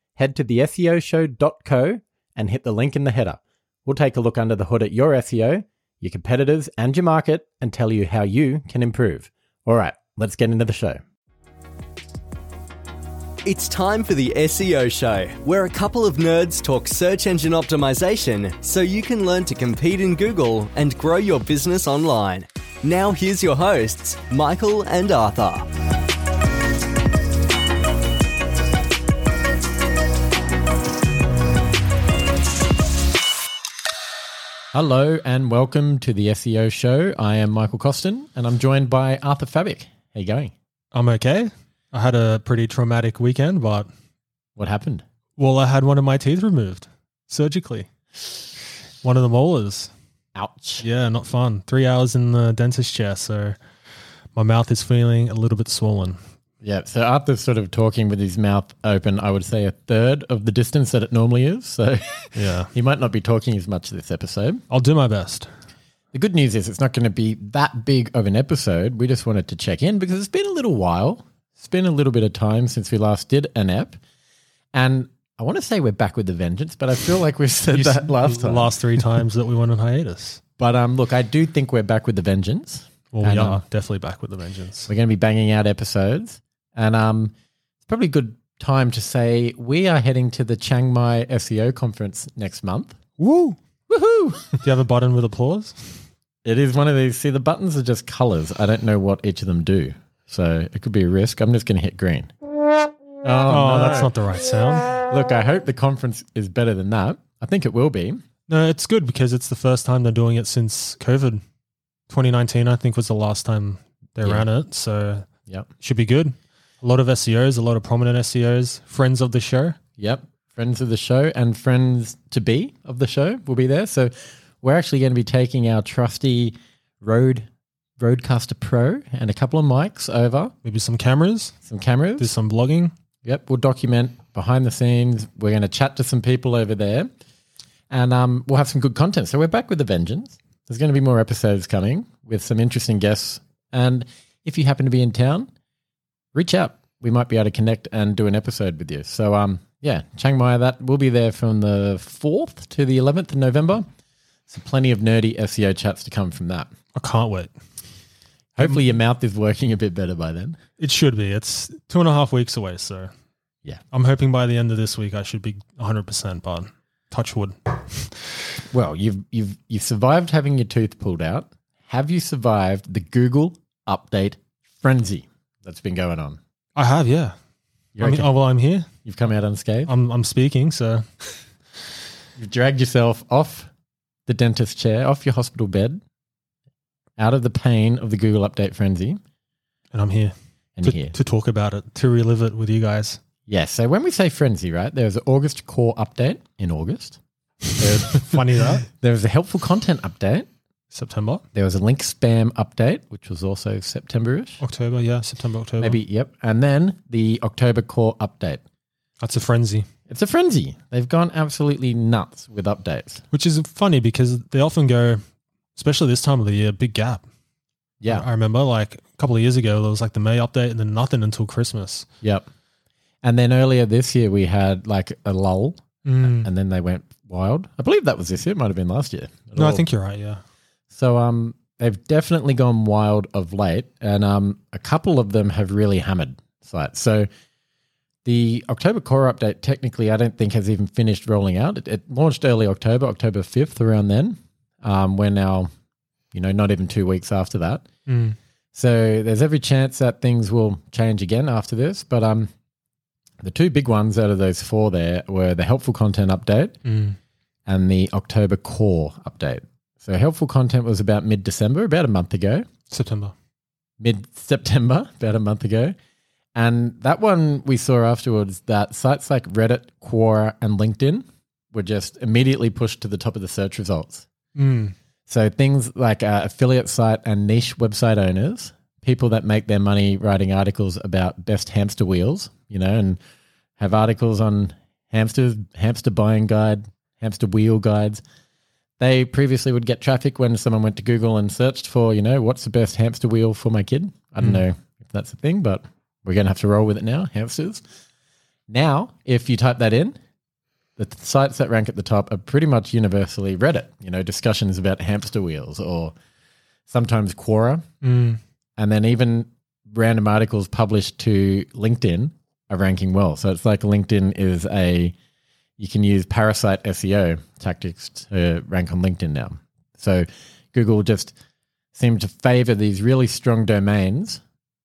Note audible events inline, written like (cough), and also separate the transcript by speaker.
Speaker 1: Head to the SEOshow.co and hit the link in the header. We'll take a look under the hood at your SEO, your competitors, and your market and tell you how you can improve. All right, let's get into the show.
Speaker 2: It's time for the SEO Show, where a couple of nerds talk search engine optimization so you can learn to compete in Google and grow your business online. Now, here's your hosts, Michael and Arthur.
Speaker 1: Hello and welcome to the SEO show. I am Michael Costin and I'm joined by Arthur Fabic. How you going?
Speaker 3: I'm okay. I had a pretty traumatic weekend, but
Speaker 1: What happened?
Speaker 3: well, I had one of my teeth removed surgically. One of the molars.
Speaker 1: Ouch.
Speaker 3: Yeah, not fun. Three hours in the dentist chair, so my mouth is feeling a little bit swollen.
Speaker 1: Yeah, so Arthur's sort of talking with his mouth open, I would say a third of the distance that it normally is. So (laughs)
Speaker 3: Yeah,
Speaker 1: he might not be talking as much this episode.
Speaker 3: I'll do my best.
Speaker 1: The good news is it's not going to be that big of an episode. We just wanted to check in because it's been a little while. It's been a little bit of time since we last did an ep. And I want to say we're back with the vengeance, but I feel like we've said that last time.
Speaker 3: Last three times that we went on hiatus.
Speaker 1: But um, look, I do think we're back with the vengeance.
Speaker 3: Well, we
Speaker 1: And, um,
Speaker 3: are definitely back with the vengeance.
Speaker 1: We're going to be banging out episodes. And um, it's probably a good time to say we are heading to the Chiang Mai SEO conference next month.
Speaker 3: Woo!
Speaker 1: Woohoo!
Speaker 3: Do you have a button with applause?
Speaker 1: It is one of these. See, the buttons are just colors. I don't know what each of them do. So it could be a risk. I'm just going to hit green. Oh, no.
Speaker 3: Oh, that's not the right sound.
Speaker 1: Look, I hope the conference is better than that. I think it will be.
Speaker 3: No, it's good because it's the first time they're doing it since COVID. 2019, I think, was the last time they
Speaker 1: Yeah.
Speaker 3: ran it. So
Speaker 1: Yep.
Speaker 3: should be good. A lot of SEOs, a lot of prominent SEOs, friends of the show.
Speaker 1: Yep. Friends of the show and friends to be of the show will be there. So we're actually going to be taking our trusty Rode Rodecaster Pro and a couple of mics over,
Speaker 3: Maybe some cameras,
Speaker 1: some cameras.
Speaker 3: do some blogging.
Speaker 1: Yep, we'll document behind the scenes. We're going to chat to some people over there, and um, we'll have some good content. So we're back with a vengeance. There's going to be more episodes coming with some interesting guests. And if you happen to be in town, reach out. We might be able to connect and do an episode with you. So um, yeah, Chiang Mai. That we'll be there from the fourth to the eleventh of November. So plenty of nerdy SEO chats to come from that.
Speaker 3: I can't wait.
Speaker 1: Hopefully, your mouth is working a bit better by then.
Speaker 3: It should be. It's two and a half weeks away. So
Speaker 1: Yeah.
Speaker 3: I'm hoping by the end of this week I should be 100%, but touch wood.
Speaker 1: Well, you've you've you've survived having your tooth pulled out. Have you survived the Google update frenzy that's been going on?
Speaker 3: I have, yeah.
Speaker 1: You
Speaker 3: I mean,
Speaker 1: reckon
Speaker 3: oh, well, I'm here.
Speaker 1: you've come out unscathed.
Speaker 3: I'm, I'm speaking. So
Speaker 1: You've dragged yourself off the dentist chair, off your hospital bed, out of the pain of the Google update frenzy,
Speaker 3: and I'm here
Speaker 1: and
Speaker 3: to,
Speaker 1: here.
Speaker 3: to talk about it, to relive it with you guys.
Speaker 1: Yes. So when we say frenzy, right? There was an August core update in August.
Speaker 3: (laughs) Funny that.
Speaker 1: (laughs) There was a helpful content update.
Speaker 3: September,
Speaker 1: There was a link spam update, which was also September-ish.
Speaker 3: October. Yeah, September, October.
Speaker 1: Maybe, yep. And then the October core update.
Speaker 3: That's a frenzy.
Speaker 1: It's a frenzy. They've gone absolutely nuts with updates.
Speaker 3: which is funny because they often go, especially this time of the year, big gap.
Speaker 1: Yeah.
Speaker 3: I remember like a couple of years ago, there was like the May update and then nothing until Christmas.
Speaker 1: Yep. And then earlier this year, we had like a lull
Speaker 3: Mm.
Speaker 1: and then they went wild. I believe that was this year. It might have been last year.
Speaker 3: No, I think you're right. Yeah.
Speaker 1: So, um, they've definitely gone wild of late. And, um, a couple of them have really hammered sites. So, the October core update, technically, I don't think has even finished rolling out. It, it launched early October, October 5th, around then. Um, we're now, you know, not even two weeks after that.
Speaker 3: Mm.
Speaker 1: So there's every chance that things will change again after this. But um, the two big ones out of those four there were the helpful content update
Speaker 3: Mm.
Speaker 1: and the October core update. So helpful content was about mid December, about a month ago,
Speaker 3: September.
Speaker 1: mid September, (laughs) about a month ago. And that one we saw afterwards that sites like Reddit, Quora, and LinkedIn were just immediately pushed to the top of the search results.
Speaker 3: Mm.
Speaker 1: So things like uh, affiliate site and niche website owners, people that make their money writing articles about best hamster wheels, you know, and have articles on hamsters, hamster buying guide, hamster wheel guides. They previously would get traffic when someone went to Google and searched for, you know, what's the best hamster wheel for my kid. I don't know if that's a thing, but We're going to have to roll with it now, hamsters. Now, if you type that in, the th- sites that rank at the top are pretty much universally Reddit. You know, discussions about hamster wheels or sometimes Quora,
Speaker 3: Mm.
Speaker 1: and then even random articles published to LinkedIn are ranking well. So it's like LinkedIn is a you can use parasite SEO tactics to rank on LinkedIn now. So Google just seemed to favor these really strong domains